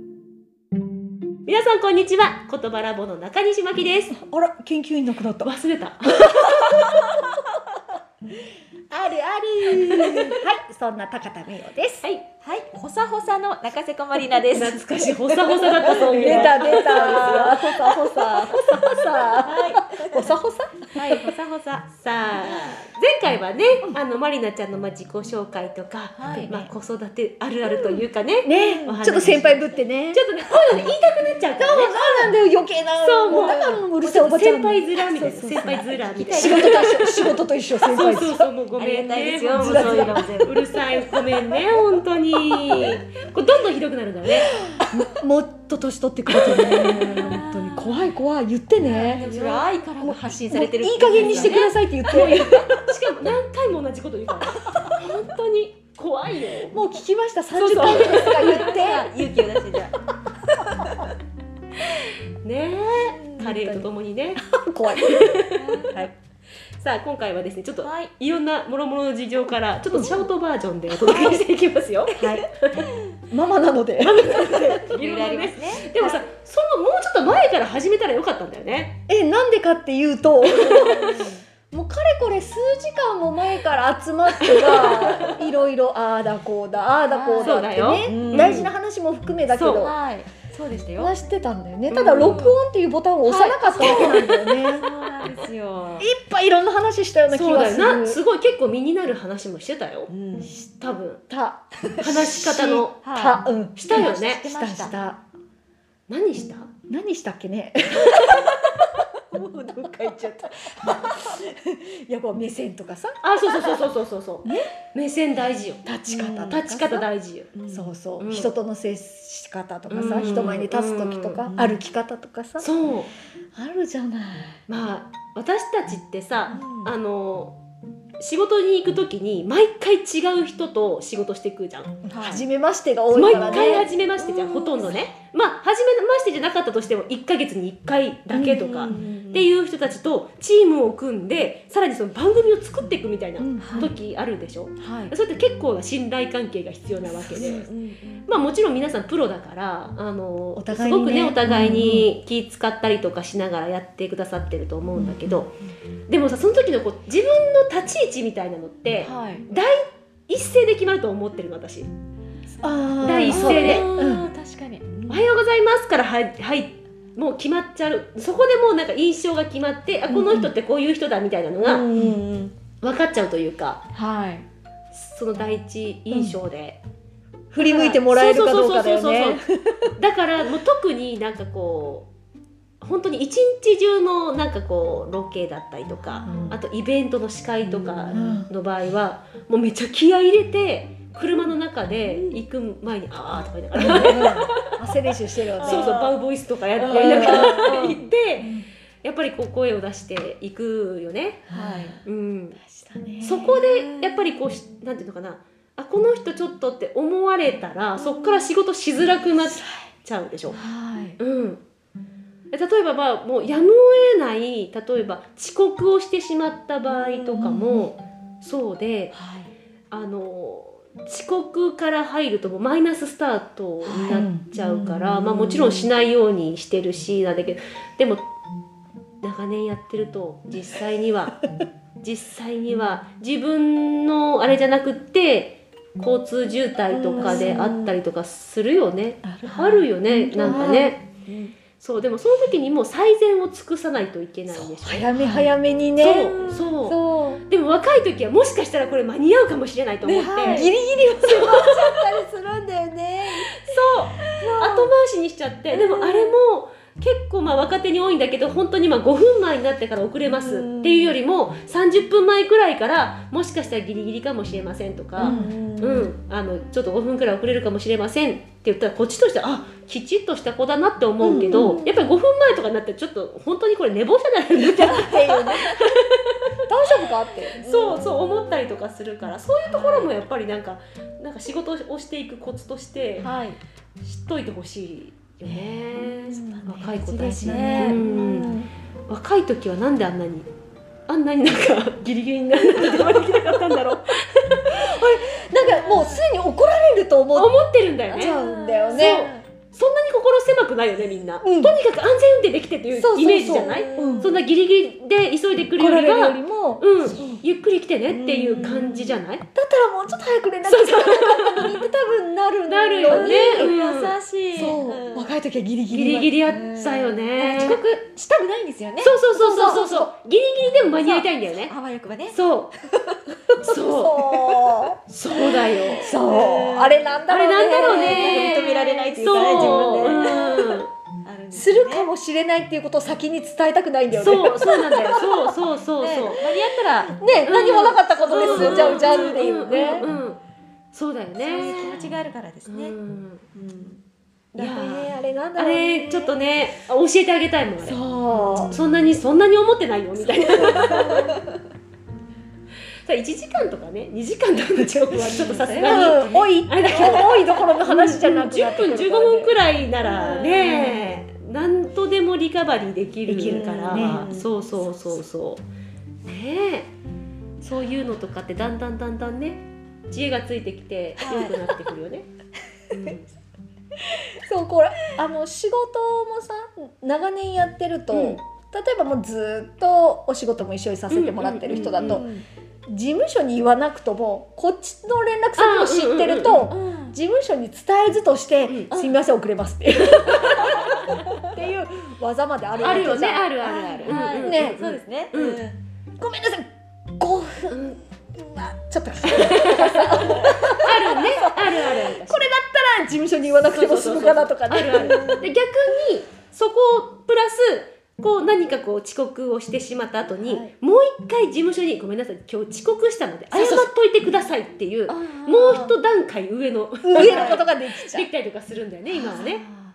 さんこんにちは言葉ラボの中西真希ですあら研究員のくだった忘れたあるあるはいそんな高田美代ですはいはい、ほさほさの中瀬こまりなです。懐かしいほさほさだったそういえば 出 たほさほさほさほさほさほさはい、ほさほさ。さあ、前回はね、あのまりなちゃんのまあ自己紹介とか、はいまあ子育てあるあるというかね。ねお話しちょっと先輩ぶってねちょっとね、こういうのね言いたくなっちゃうからね。そうなんだよ余計なそうもうだからもううるちせえょっおとばちゃ先ん輩ずらみたいな、そうそう先輩ずらみたい仕な。事と一緒仕事と一緒先そう輩そうそう、もうごめんありがたいでね。すよもうそういうのも全部うるさい、ごめんね、本当に。これどんどんひどくなるんだよね。もっと年取ってくれてね本当に怖い怖い言ってねそれは愛からも発信さもうれいてる。い加減にしてくださいって言ってしかも何回も同じこと言うから。本当に怖いよ。もう聞きましたう30そう回目ですか言ってさあ勇気を出してじゃあ。ねえ、カレーとともにね。 怖いさあ、今回はですね、ちょっとはい。いろんなもろもろの事情からちょっとシャートバージョンでお届けしていきます よ。ママなのでいろいろありまね。すね。でもさ、そのもうちょっと前から始めたらよかったんだよね。えなんでかっていうともうかれこれ数時間も前から集まって はいろいろああだこうだああだこうだってそうだね、うん大事な話も含めだけそうどはい。そうでしたよ。話してたんだよねうんただ録音っていうボタンを押さなかったわけなんだよね、い、っそうなんですよ。ぱいいろんな話したような気そうがだすよな。るすごい結構身になる話もしてたよう。ん多分た話し方のたはうんしたよねい。ししてたまし。したた何した？何したっ けねもうどっか行っちゃった いやこう目線とかさあ、そうそうそうそうそうそうそう。目線大事よ。立ち方とかさ立ち方大事よ。そうそう、うん人との接し方とかさ、うん人前に立つ時とか、うん歩き方とかさ、そう。あるじゃない。まあ私たちってさ、うんあの仕事に行くときに毎回違う人と仕事していくじゃん。はい初めましてが多い毎から回ね。初めましてじゃん、うんほとんどねまあ初めましてじゃなかったとしても1か月に1回だけとか、うんっていう人たちとチームを組んでさらにその番組を作っていくみたいなうん時あるでしょ、はい。それって結構な信頼関係が必要なわけで、まあもちろん皆さんプロだからあのお互すいごにねくねお互いに気使ったりとかしながらやってくださってると思うんだけど、でもさその時のこう自分の立ち位置みたいなのってはい。一斉で決まると思ってるの私。あー第一声そうでねうんあー確かに。 「おはようございます」からはい、はい、もう決まっちゃうそこでもうなんか印象が決まってあこの人ってこういう人だみたいなのがうん。分かっちゃうというかはい。その第一印象で、振り向いてもらえるかどうかだよね。そうそうそうそうそうだからもう特になんかこう本当に一日中のなんかこうロケだったりとかあとイベントの司会とかうんの場合はもうめっちゃ気合い入れて車の中で行く前に「ああ」とか言いながら。うん 汗練習してるよね。そうそうバウボイスとかやうんやりながらうん行ってやっぱりこう声を出していくよね、はい。うん、ねそこでやっぱりこうしなんていうのかなあこの人ちょっとって思われたらそこから仕事しづらくなっちゃうでしょ、はい。うん、例えばまあもうやむを得ない例えば遅刻をしてしまった場合とかもそうではい。あの遅刻から入るともうマイナススタートになっちゃうから、まあ、もちろんしないようにしてるしなんだけどでも長年やってると実際には実際には自分のあれじゃなくって交通渋滞とかであったりとかするよね、あるあるよねなんかね、うんそうでもその時にもう最善を尽くさないといけないんでしょ早め早めにね。そうそうそう。でも若い時はもしかしたらこれ間に合うかもしれないと思って、ねはいギリギリを迫っちゃったりするんだよね。そう後回しにしちゃってでもあれも結構まあ若手に多いんだけど本当にまあ5分前になってから遅れますうんっていうよりも30分前くらいからもしかしたらギリギリかもしれませんとか、うん あのちょっと5分くらい遅れるかもしれませんって言ったらこっちとしてはあきちっとした子だなって思うけど、やっぱり5分前とかになってちょっと本当にこれ寝坊じゃないみたいなっていうね。大丈夫かっ て。そうそう思ったりとかするからそういうところもやっぱりなんかなんか仕事をしていくコツとしてはい。知っといてほしいよね。若い子で大す事だねね。う。ん若い時はなんであんなにあんなになんかギリギリにならなかできなかったんだろうなんかもうすでに怒られると思っ思ってるんだよねちゃうんだよそうね。そんなに心高くないよねみんな、うんとにかく安全運転できてっていうそうそうそうイメージじゃないそうんんなギリギリで急いでくる来よらりれるよはりも、うんそうゆっくり来てねっていう感じじゃない、だったらもうちょっと早く連絡してもらったのにって多分なるなるのよにね、うん優しい。そう、うん若い時はギリギギリリギリやったようんね遅刻したくないんですよね。そうそうそうそうそうそうギリギリでも間に合いたいんだよねあわよくばね。そうそうそうそうだよそうあれなんだあろれうねなんだろうね認められないっていうかねそう、自うんあんですすよるねかもしれないっていうことを先に伝えたくないんだよねそうそうなんだよそうそうそうねそう、間に合ったら。ねうん何もなかったことでそう済んじゃうじゃんっていうねんんんそうだよそういう気ね持ちがあるからですね。うんうんいやねーあれなんだあろうねれちょっとねあ教えてあげたいもんあれそそんなにそんなに思ってないよみたいな。さ1時間とかね2時間とかの遅刻はちょっとさすう、がにうん、おいあれだけどおいどころの話じゃなくなっ10てく分る15分くらいならね、なんとでもリカバリーできできるるからねそうそうそうそうねえそういうのとかってだんだんだんだんね知恵がついてきて良くなってくるよ ね。うん そうこれあの仕事もさ長年やってると、うん例えばもうずっとお仕事も一緒にさせてもらってる人だそとう事務所に言わなくともこっちの連絡先を知ってるあうんとうん事務所に伝えずとして「うんすみません遅れます」っていうっていう技まであるあるよねんあるあるある。はいうんうんねそうですね。うんんごめんなさい5分うんはちょっとこあるねあるあるある。れだったら事務所に言わなくても済むかなとかあねるあるで逆にそこをプラスこう何かこう遅刻をしてしまった後に、はいもう一回事務所に「ごめんなさい今日遅刻したので謝っといてください」っていうもう一段階上の 上のことができちゃできたりとかするんだよね今はね。